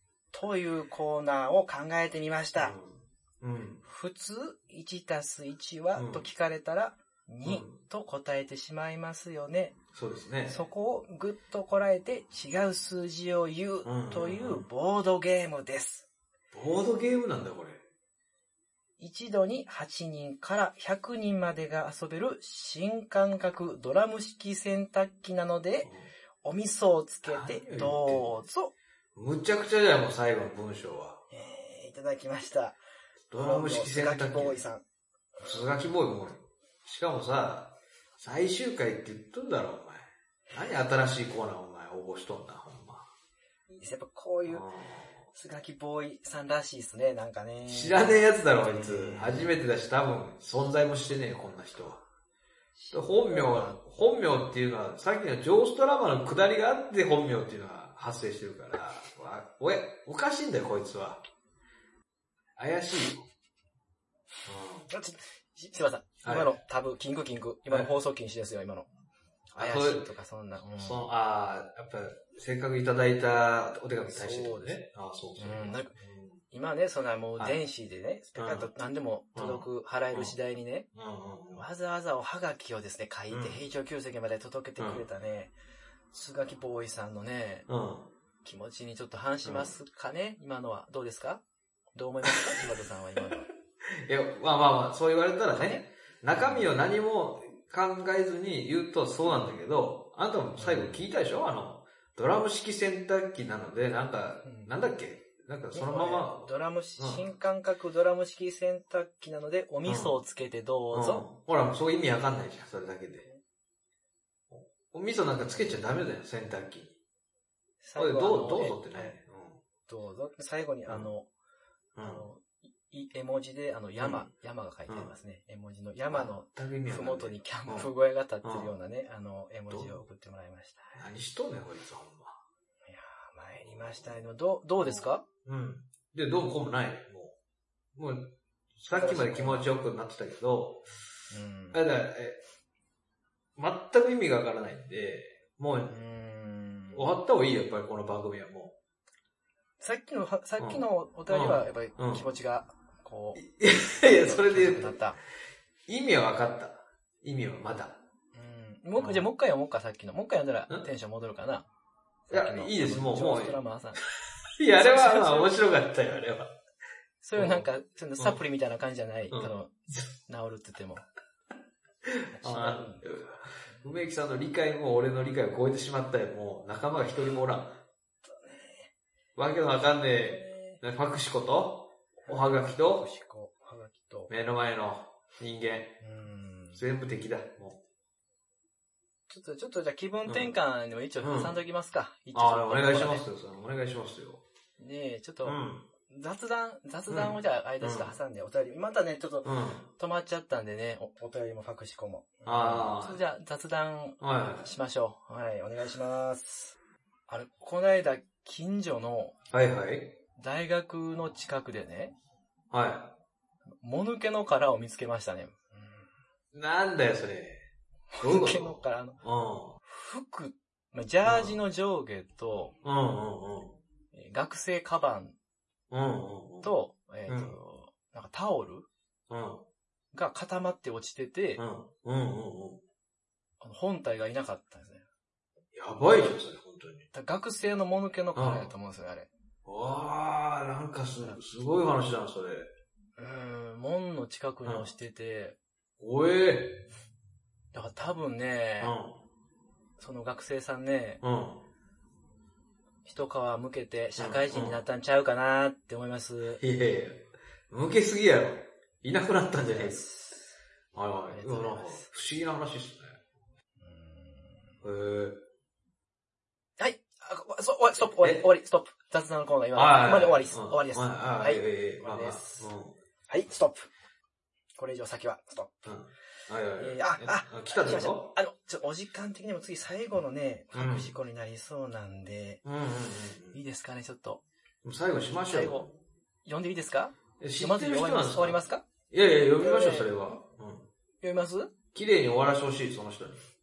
というコーナーを考えてみました。うん。うん。普通、1たす1は、うんと聞かれたら、2うんと答えてしまいますよね。そうですね。そこをぐっとこらえて違う数字を言ううんというボードゲームです。ボードゲームなんだ、これ。一度に8人から100人までが遊べる新感覚ドラム式洗濯機なので、お味噌をつけて、どうぞ、むちゃくちゃじゃん、もう最後の文章は。えーいただきました。ドラム式洗スガキボー濯イ機。さん。スガキボーイも。しかもさ、最終回って言っとるだろ、お前。何新しいコーナーお前応募しとんな、ほんま。いいですやっぱこういう、スガキボーイさんらしいですね、なんかね。知らねえやつだろ、あいつう。ん初めてだし、多分、存在もしてねえよ、こんな人は。本名は、本名っていうのは、さっきのジョーストラマの下りがあって本名っていうのは発生してるから、わおや、おかしいんだよ、こいつは。怪しいよ。あちょしすいません。はい今のタブ、キングキング。今のはい放送禁止ですよ、今の。あ怪しそういとかそんな。ううんん。その、ああ、やっぱ、せっかくいただいたお手紙に対してってこそうとね。ああ、そうそう。うんなんか今ね、そんなもう電子でね、ペカッと何でも届く、払える次第にね、うんうんうんわざわざおはがきをですね、書いうんて、平常旧跡まで届けてくれたね、スガキボーイさんのね、うん。気持ちにちょっと反しますかね、今のは。どうですかどう思います か柴田さんは今のは。いや、まあまあまあ、そう言われたらね、中身を何も考えずに言うとそうなんだけど、あなたも最後聞いたでしょあの、ドラム式洗濯機なので、なんか、うんなんだっけなんかそのまま、ドラムし、新感覚ドラム式洗濯機なので、お味噌をつけてどうぞ。うんほら、もうそういう意味わかんないじゃん、それだけで。お味噌なんかつけちゃダメだよ、洗濯機に。これはどう、あどのうぞってえね。どうぞ。最後に、あの、うん。うあん。の、い絵文字で、あの、山、山が書いてありますね。絵文字の山の全く意味わふかんないもとにキャンプ小屋が立ってるようなね、あの、絵文字を送ってもらいました。何しとんねん、こいつ、ほんま。いやー、参りましたよ。どう、どうですかうん。で、どうこうもない。もう、もう、さっきまで気持ちよくなってたけど、うん。あだから、え、全く意味がわからないんで、もうう、ん終わった方がいいよ、やっぱりこの番組はもさっきのは、さっきのお便りは、やっぱりうん気持ちが、こう。 う。いや、それで言うなっと、た。意味は分かった。意味はまだ。 うん。もう一回、じゃあもう一回読もうか、さっきの。もう一回読んだらんテンション戻るかな。いやさっきのいいですもうジョもうーストラマーさん。いや、あれは、まあ、面白かったよ、あれは。そういうなんか、そのサプリみたいな感じじゃない。うんあの、治るって言っても。 あー梅木さんの理解も俺の理解を超えてしまったよ、もう。仲間が一人もおらん。わけのわかんねえ、ファクシコと、おはがきおと、しこおはがきと。目の前の人間、うん。全部敵だ、もちょっと、ちょっとじゃあ気分転換にも一応うん挟んでおきますか。一う。応ああ、お願いしますよ、それお願いしますよ。ねえ、ちょっうと、ん。雑談、雑談をじゃあ間ちょっと挟んで、お便り。またね、ちょっとうん。はい止まっちゃったんでね、おお便りもファクシコも。あーそれじゃあ雑談はしましょう。はい、お願いします。あれ、この間、近所のい。はいはい。大学の近くでね、はい。もぬけの殻を見つけましたね。なんだよ、それ。どうもいうぬけこのと殻のう服、まあジャージの上下と、ん。うんうんうん。えー学生カバンうんうんうん。、と、えっ、と、なんかタオルうん。が固まって落ちてて、うん。うんうんうん。あの本体がいなかったんですね。やばいじゃん、それ、本当に。だから学生のもぬけの殻だと思うんですよね、あれ。わあ、なんかす、すごい話だな、それ。うーん、門の近くに落ちてて、おえ。だから多分うね、ん。その学生さんね、うん。一皮向けて社会人になったんちゃうかなって思います。いやいや向けすぎやろ。いなくなったんじゃねえか。はあいはい。りうがとわうござなまいんか、不思す議な話ですね。うーんへえ。はい。あこそう、終わり、ストップ、終わり、え終わり、ストップ。雑談のコーナー、今、はいここまで終わりです。うん終わりです。はいははい。い。ええ終まあわまりあですはい、ストップ。これ以上先は、ストップ。うん。はいはいえはーい。あえあ来た来までししたょあの、ちょっとお時間的にも次最後のね、うん隠し子になりそうなんで、うんうんうんいいですかね、ちょっと。うん。最後しましょう最よ後。読んでいいですかえ知まっずてる終人わりなんまですすか終わりますかいやいや、読みましょう、それは。うん。読みますわ綺麗に終わらしてほしい、その人に。か